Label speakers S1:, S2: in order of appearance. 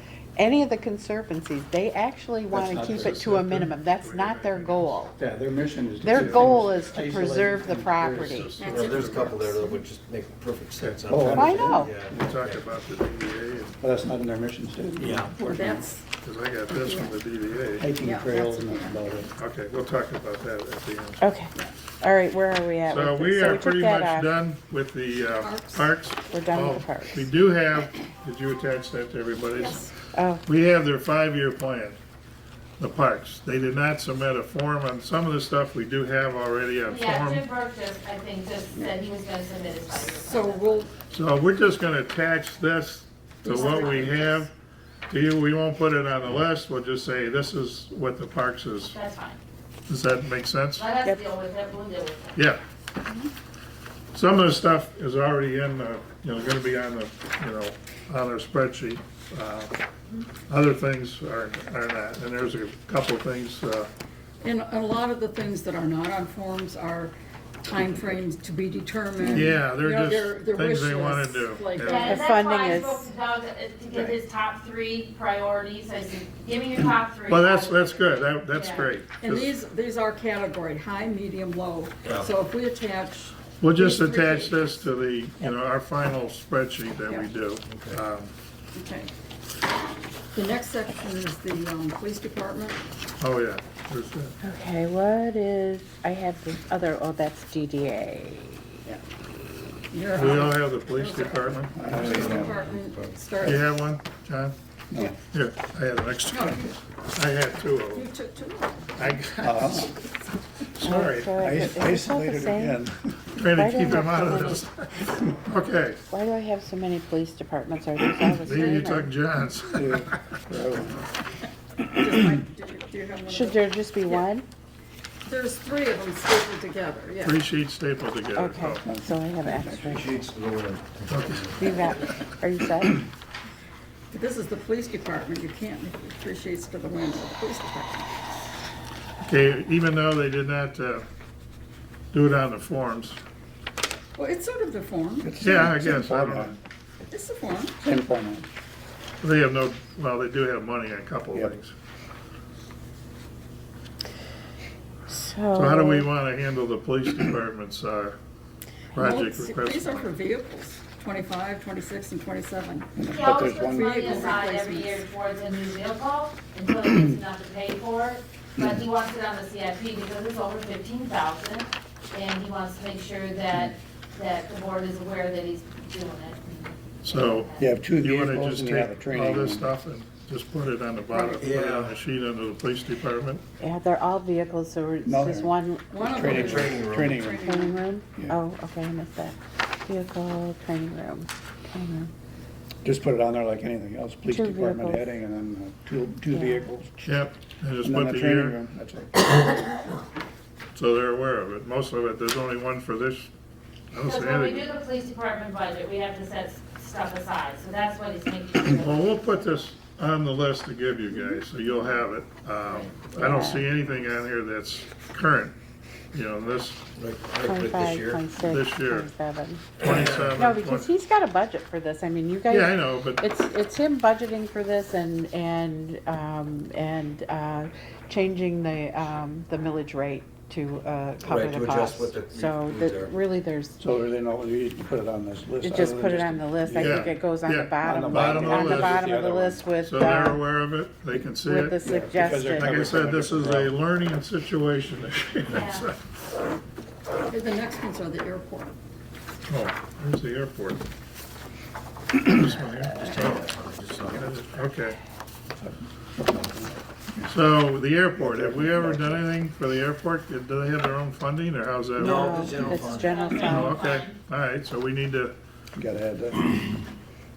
S1: Any of the conservancies, they actually want to
S2: not
S1: keep
S2: their-
S1: it to a minimum. That's not their goal.
S2: Yeah, their mission is. to
S1: Their
S2: keep
S1: goal
S2: things
S1: is to
S2: isolated
S1: preserve the
S2: and
S1: property.
S2: clear.
S3: That's
S4: Well,
S3: it.
S4: there's a couple there that would just make perfect sense.
S2: Oh,
S4: I'm-
S2: I
S1: know.
S4: Yeah.
S5: We'll talk about the DDA, and-
S2: But that's not in their mission statement.
S4: Yeah.
S3: Well, that's,
S5: because I got this from the DDA.
S2: Hiking
S3: Yeah,
S2: trails
S3: that's-
S2: and that's about it.
S5: Okay, we'll talk about that at the end.
S1: Okay, all right, where are Oh, we at?
S5: So
S1: with this?
S5: we are
S1: took
S5: pretty
S1: that
S5: much
S1: off.
S5: done with the uh, parks.
S1: We're done with the
S5: Oh,
S1: parks.
S5: We do have, did you attach that to everybody's?
S1: Oh,
S5: We have their five-year plan, the parks. They did not submit a form on some of the stuff we do have already on
S6: Yeah, Jim
S5: form.
S6: Burke just, I think, just said he was gonna submit his five-year
S3: so
S6: plan.
S3: we'll,
S5: So we're just gonna attach this to what we have. To you, we won't put it on the list, we'll just say this is what the parks is.
S6: That's fine.
S5: Does that make sense?
S6: Let
S1: Yep.
S6: us deal with it, we'll deal with it.
S5: Yeah. Some of the stuff is already in the, you know, gonna be on the, you know, on our spreadsheet. Uh, Other things are, are not, and there's a couple of things, uh,
S3: and a lot of the things that are not on forms are timeframes to be determined.
S5: Yeah,
S3: You
S5: they're
S3: know,
S5: just
S3: their- their
S5: things
S3: wish
S5: they wanna
S3: lists,
S5: do,
S3: Like,
S5: yeah.
S6: Yeah,
S1: The
S6: and that's
S1: funding
S6: why I
S1: is-
S6: spoke to Doug uh, to get his top three priorities. I said, give me your top three.
S5: well, that's, that's good, that, that's
S6: Yeah.
S5: great.
S3: and these, these are category, high, medium, low. So if we attach,
S5: We'll just
S3: these three
S5: attach this to the, you know, our final spreadsheet that we
S3: Yeah.
S5: do. Um,
S3: okay. The next section is the, um, police department.
S5: Oh, yeah, there's that.
S1: okay, what is, I have this other, oh, that's DDA.
S3: Your,
S5: Do we all
S3: um,
S5: have the police department?
S3: police department starts.
S5: You have one, John?
S2: No.
S5: Here, I had an extra,
S3: No,
S5: one. I had two of
S3: you
S5: them.
S3: took two.
S5: I
S2: Uh,
S5: got, sorry,
S1: So I
S2: I
S1: could- is this all the
S2: Isolated
S1: same?
S2: again.
S5: trying
S1: Why
S5: to
S1: do I
S5: keep them
S1: have
S5: out of
S1: to
S5: this. Okay,
S1: Why do I have so many police departments? Are these all the
S5: maybe you
S1: same? or-
S5: took John's.
S2: Yeah, forever.
S3: Just like, do you- do you have one of
S1: Should
S3: those?
S1: there just be one?
S3: There's three of them stapled together, yeah.
S5: Three sheets stapled together.
S1: Okay, so I have extra.
S4: Sheets to go in.
S1: You got, are you set?
S3: This is the police department, you can't appreciate to the wind of the police department.
S5: Okay, even though they did not uh, do it on the forms,
S3: Well, it's sort of the form,
S5: Yeah, I
S2: Same
S5: guess, I don't know.
S2: format.
S3: it's the form.
S2: Same format.
S5: They have no, well, they do have money on a couple of
S2: Yep.
S5: things.
S1: So.
S5: So how do we want to handle the police department's uh, project
S3: Well, it's- These
S5: request?
S3: are for vehicles, 25, 26, and 27.
S6: He
S2: But
S6: always
S2: there's
S6: puts
S2: one,
S6: money aside every year towards a new vehicle until he gets enough to pay for it. But he wants it on the CIP because it's over fifteen thousand, and he wants to make sure that, that the board is aware that he's doing it.
S5: So
S2: you have two
S5: you want to
S2: vehicles
S5: just
S2: and you have a
S5: take all
S2: training.
S5: this stuff and just put it on the bottom, put it on the
S4: Yeah.
S5: sheet under the police department?
S1: Yeah, they're all vehicles, so it's
S2: No,
S1: just
S2: they're-
S1: one
S3: One of them
S2: Training,
S3: is
S4: Training room.
S2: training room.
S1: training room?
S2: Yeah.
S1: Oh, okay, I missed that. Vehicle, training room, training room.
S2: Just put it on there like anything else, police
S1: Two
S2: department
S1: vehicles.
S2: heading and then uh, two, two
S1: Yeah.
S2: vehicles.
S5: Yep, and just
S2: And then
S5: put
S2: the
S5: the
S2: training
S5: year,
S2: room, that's it.
S5: so they're aware of it. Most of it, there's only one for this. I don't see
S6: Because when we do
S5: anything.
S6: the police department budget, we have to set s- stuff aside, so that's what he's making. sure that-
S5: Well, we'll put this on the list to give you guys, so you'll have it. Um, I don't see anything on here that's current, you know, this
S4: Like, I put it this
S1: Twenty-five,
S4: year.
S1: twenty-six,
S5: This year.
S1: twenty-seven.
S5: twenty-seven.
S1: No, because
S5: 20
S1: he's got a budget for this. I mean, you guys.
S5: Yeah, I know, but
S1: It's, it's him budgeting for this and, and, um, and, uh, changing the, um, the millage rate to, uh, cover
S4: Right, to
S1: the
S4: adjust what
S1: cost.
S4: the
S1: So
S4: needs
S1: that,
S4: are.
S1: really, there's,
S2: So they know, you need to put it on this list.
S1: it just
S2: other than
S1: put it on the list. I think
S5: Yeah,
S1: it goes on
S5: yeah,
S1: the
S5: on
S1: bottom,
S2: the
S1: on
S5: bottom of the
S1: the
S5: list.
S1: bottom of
S2: The
S1: the
S2: other one.
S1: list with,
S5: So they're
S1: uh,
S5: aware of it, they can see
S1: with the
S5: it.
S2: Yeah, because they're
S1: suggested.
S5: Like I said, this is a
S2: Yeah.
S5: learning situation.
S6: Yeah.
S3: The next ones are the airport.
S5: Oh, there's the airport. This one here, just oh, Okay. So the airport, have we ever done anything for the airport? Do they have their own funding or how's that?
S4: No.
S5: work?
S4: the general
S1: It's
S4: fund.
S1: general
S5: Oh,
S1: fund.
S5: okay, all right, so we need to,
S2: Gotta add that.